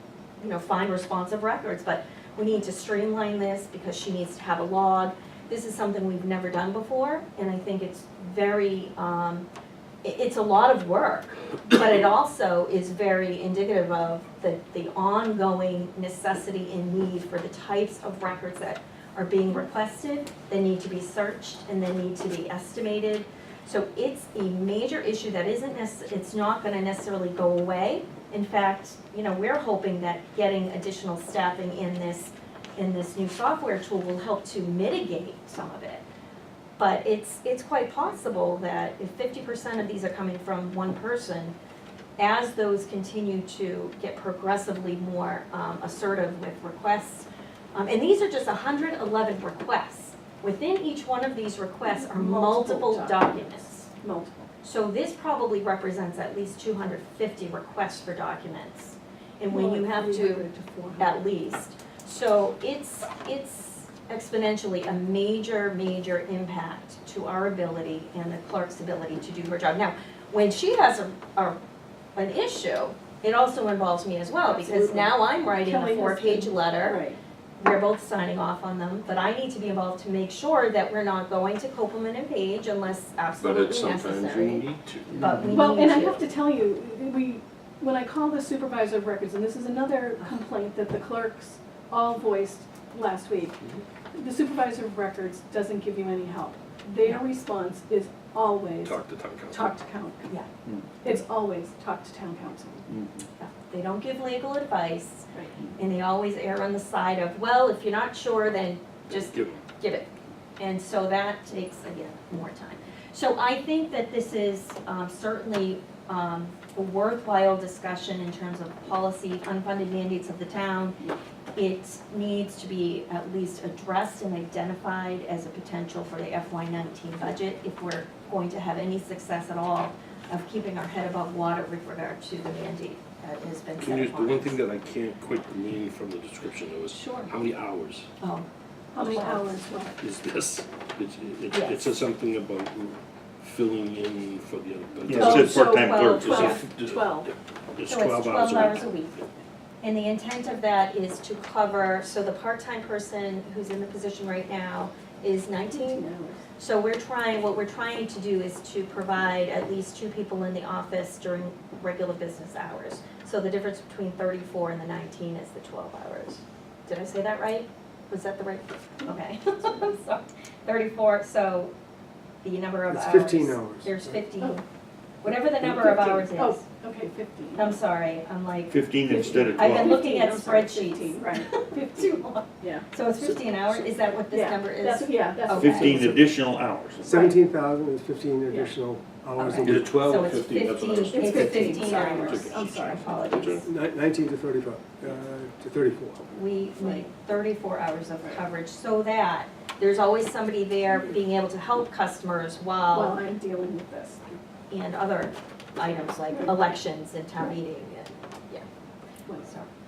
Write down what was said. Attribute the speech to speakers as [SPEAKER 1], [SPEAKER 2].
[SPEAKER 1] know, find responsive records, but we need to streamline this because she needs to have a log. This is something we've never done before, and I think it's very, um, it, it's a lot of work, but it also is very indicative of the, the ongoing necessity and need for the types of records that are being requested, that need to be searched, and they need to be estimated. So it's a major issue that isn't necess, it's not gonna necessarily go away. In fact, you know, we're hoping that getting additional staffing in this, in this new software tool will help to mitigate some of it. But it's, it's quite possible that if fifty percent of these are coming from one person, as those continue to get progressively more um, assertive with requests, um, and these are just hundred eleven requests. Within each one of these requests are
[SPEAKER 2] Multiple
[SPEAKER 1] multiple
[SPEAKER 2] documents.
[SPEAKER 1] documents.
[SPEAKER 2] Multiple.
[SPEAKER 1] So this probably represents at least two hundred fifty requests for documents. And when you have to at least. So it's, it's exponentially a major, major impact to our ability and the clerk's ability to do her job. Now, when she has a, a, an issue, it also involves me as well, because
[SPEAKER 2] Absolutely.
[SPEAKER 1] now I'm writing a
[SPEAKER 2] Kelly has
[SPEAKER 1] four-page
[SPEAKER 2] been-
[SPEAKER 1] letter.
[SPEAKER 2] Right,
[SPEAKER 1] We're both signing off on them, but I need to be involved to make sure that we're not going to Copeland and Page unless
[SPEAKER 3] But
[SPEAKER 1] absolutely
[SPEAKER 3] it's
[SPEAKER 1] necessary.
[SPEAKER 3] sometimes you need to.
[SPEAKER 1] But we need to.
[SPEAKER 2] well, and I have to tell you, we, when I called the supervisor of records, and this is another complaint that the clerks all voiced last week,
[SPEAKER 1] Mm-hmm.
[SPEAKER 2] the supervisor of records doesn't give you any help. Their response is always,
[SPEAKER 3] Talk to town council.
[SPEAKER 2] talk to count.
[SPEAKER 1] Yeah.
[SPEAKER 4] Mm.
[SPEAKER 2] It's always, talk to town council.
[SPEAKER 3] mm,
[SPEAKER 1] Yeah, They don't give legal advice,
[SPEAKER 2] Right.
[SPEAKER 1] and they always err on the side of, well, if you're not sure, then just
[SPEAKER 3] Give 'em.
[SPEAKER 1] give it. And so that takes, again, more time. So I think that this is um, certainly um, a worthwhile discussion in terms of policy, unfunded mandates of the town. It needs to be at least addressed and identified as a potential for the FY nineteen budget if we're going to have any success at all of keeping our head above water with regard to the mandate that has been set
[SPEAKER 3] Can you, the
[SPEAKER 1] upon
[SPEAKER 3] one
[SPEAKER 1] us.
[SPEAKER 3] thing that I can't quite glean from the description though is,
[SPEAKER 2] Sure.
[SPEAKER 3] how many hours
[SPEAKER 1] Oh,
[SPEAKER 2] How many
[SPEAKER 1] Well.
[SPEAKER 2] hours, well,
[SPEAKER 3] is this? It's, it, it
[SPEAKER 1] Yes.
[SPEAKER 3] says something about filling in for the other. but
[SPEAKER 4] Yeah, it said
[SPEAKER 2] Oh, so
[SPEAKER 4] part-time
[SPEAKER 2] twelve,
[SPEAKER 4] clerk.
[SPEAKER 3] There's
[SPEAKER 2] twelve.
[SPEAKER 3] a- there's a-
[SPEAKER 2] 12.
[SPEAKER 3] It's
[SPEAKER 1] So it's
[SPEAKER 3] twelve hours a week.
[SPEAKER 1] 12 hours a week. And the intent of that is to cover, so the part-time person who's in the position right now is
[SPEAKER 2] 18
[SPEAKER 1] 19.
[SPEAKER 2] hours.
[SPEAKER 1] So we're trying, what we're trying to do is to provide at least two people in the office during regular business hours. So the difference between 34 and the 19 is the 12 hours. Did I say that right? Was that the right? Okay. I'm sorry. 34, so the number of
[SPEAKER 5] It's
[SPEAKER 1] hours.
[SPEAKER 5] 15 hours.
[SPEAKER 1] There's 15,
[SPEAKER 2] Oh.
[SPEAKER 1] whatever the number of
[SPEAKER 2] 15.
[SPEAKER 1] hours is.
[SPEAKER 2] Oh, okay, fifteen.
[SPEAKER 1] I'm sorry, I'm like,
[SPEAKER 4] Fifteen instead of
[SPEAKER 1] I've been
[SPEAKER 4] twelve.
[SPEAKER 1] looking at
[SPEAKER 2] 15, I'm sorry,
[SPEAKER 1] spreadsheets.
[SPEAKER 2] 15, Right,
[SPEAKER 1] too
[SPEAKER 2] fifteen,
[SPEAKER 1] long.
[SPEAKER 2] yeah.
[SPEAKER 1] So it's fifteen hours, is that what this
[SPEAKER 2] Yeah,
[SPEAKER 1] number
[SPEAKER 2] That's,
[SPEAKER 1] is?
[SPEAKER 2] yeah, that's. what
[SPEAKER 1] Okay.
[SPEAKER 4] Fifteen additional hours.
[SPEAKER 5] Seventeen thousand is fifteen
[SPEAKER 2] Yeah.
[SPEAKER 5] additional hours a
[SPEAKER 1] Okay.
[SPEAKER 3] Is it
[SPEAKER 5] week,
[SPEAKER 3] twelve
[SPEAKER 1] So
[SPEAKER 3] or
[SPEAKER 1] it's
[SPEAKER 3] fifteen? That's what I was-
[SPEAKER 1] fifteen, it's fifteen
[SPEAKER 2] sorry.
[SPEAKER 1] hours, I'm sorry, apologies.
[SPEAKER 3] Okay.
[SPEAKER 5] Ni- nineteen to thirty-five, uh, to thirty-four.
[SPEAKER 1] We need thirty-four hours of coverage so that there's always somebody there being able to help customers
[SPEAKER 2] While
[SPEAKER 1] while,
[SPEAKER 2] I'm dealing with this.
[SPEAKER 1] and other items like elections and town meeting and,
[SPEAKER 2] What-
[SPEAKER 1] so.